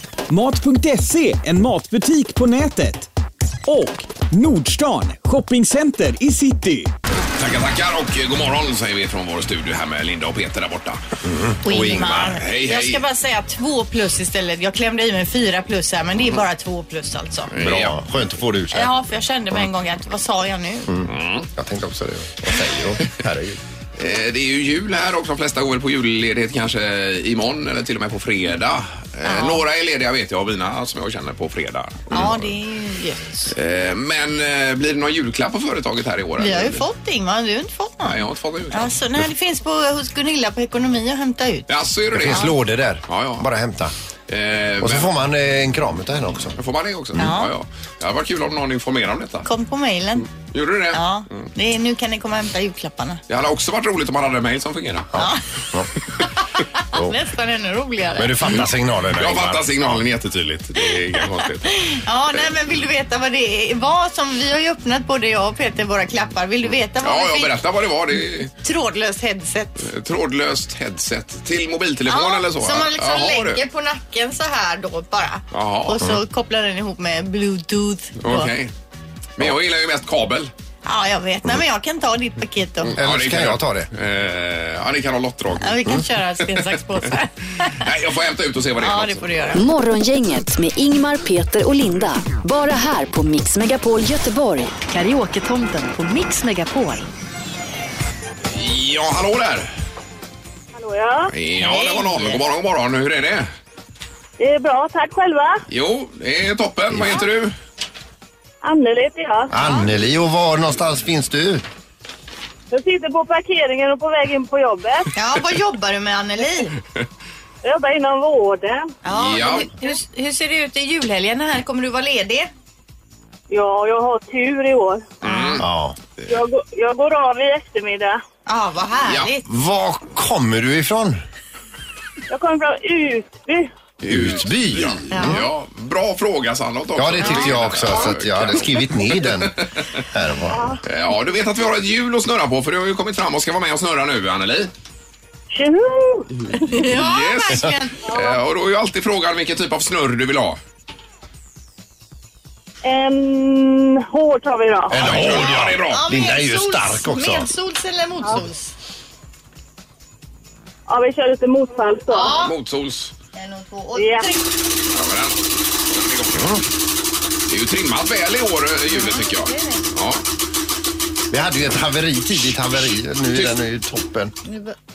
Mat.se, en matbutik på nätet och Nordstan, shoppingcenter i city. Tackar, tackar och eh, god morgon säger vi från vår studio här med Linda och Peter där borta. Och Ingmar. Hej, Jag hej. ska bara säga två plus istället. Jag klämde i mig fyra plus här men det är bara två plus alltså. Ja. Bra, skönt att få det ur sig. Ja, för jag kände med en gång att vad sa jag nu? Mm. Jag tänkte också det. Vad säger hon? Herregud. Eh, Det är ju jul här och de flesta går väl på julledighet kanske imorgon eller till och med på fredag. Eh, Några är lediga vet jag, mina som jag känner på fredag. Ja, det är ju gött. Eh, Men eh, blir det någon julklapp på företaget här i år? Vi eller? har ju fått Ingmar, du har inte fått Nej, jag någon. har inte fått någon julklapp. Alltså, nej, det finns på, hos Gunilla på ekonomi att hämta ut. Jaså, är det Det det? finns lådor där. Ja, ja. Bara hämta. Eh, Och så men- får man eh, en kram utav henne också. Får man det också? Ja. ja, Det hade varit kul om någon informerade om detta. Kom på mejlen. Gjorde du det? Ja, det är, nu kan ni komma och hämta julklapparna. Det hade också varit roligt om man hade en mail som fungerar. Ja. Jo. Nästan ännu Men roligare. du Mm. fattar signalerna Jag Ingmar. fattar signalen jättetydligt. Det är inga konstigt. Ja, nej, men vill du veta vad det är? Vad som, vi har ju öppnat både jag och Peter våra klappar. Vill du veta vad Ja, vi jag fick? berättar vad det var. Det är Trådlöst headset. ett trådlöst headset till mobiltelefon eller så. Som man liksom Jaha, du. lägger på nacken så här då bara. Jaha. Och så kopplar den ihop med bluetooth. då. Okej. Men jag gillar ju mest kabel. Ja, jag vet. Nej, men jag kan ta ditt paket då. Eller det så kan du. jag ta det. Eh, ja, ni kan ha lottdrag. Ja, vi kan köra sten, sax, påse. Nej, jag får hämta ut och se vad det är Ja, för det något. får du göra. Morgongänget med Ingmar, Peter och Linda. Bara här på Mix Megapol Göteborg. Karaoke-tomten på Mix Megapol. Ja, hallå där! Hallå ja. Ja, det var någon. God morgon, god morgon. Hur är det? Det är bra, tack själva. Jo, det är toppen. Vad heter du? Anneli heter jag. Anneli, och var någonstans finns du? Jag sitter på parkeringen och på väg in på jobbet. Ja, vad jobbar du med Anneli? Jag jobbar inom vården. Ja. Hur, hur, hur ser det ut i julhelgen här? Kommer du vara ledig? Ja, jag har tur i år. Ja. Jag, går- jag går av i eftermiddag. Ja, vad härligt. Var kommer du ifrån? Jag kommer från Utby. Utby. Ja, Ja, bra fråga Sandholt också. ja det tyckte jag också. Så att jag hade skrivit ner den. Här var. Ja, du vet att vi har ett hjul att snurra på för du har ju kommit fram och ska vara med och snurra nu, Anneli. Tjoho! Ja, Yes. verkligen. Eh, Och då är ju alltid frågan vilken typ av snurr du vill ha. En hårt har vi då. En hård, ja, det är bra. Ja, Linda är ju medsols- stark också. Medsols eller motsols? Ja, vi kör lite motfalls då. Ja. Motsols. En och två och Ja. tre. Ja, men den- den är igång. Det är ju trimmat väl i år, eh, hjulet tycker jag. Ja. Vi hade ju ett haveri, tidigt haveri. Nu är den ju toppen.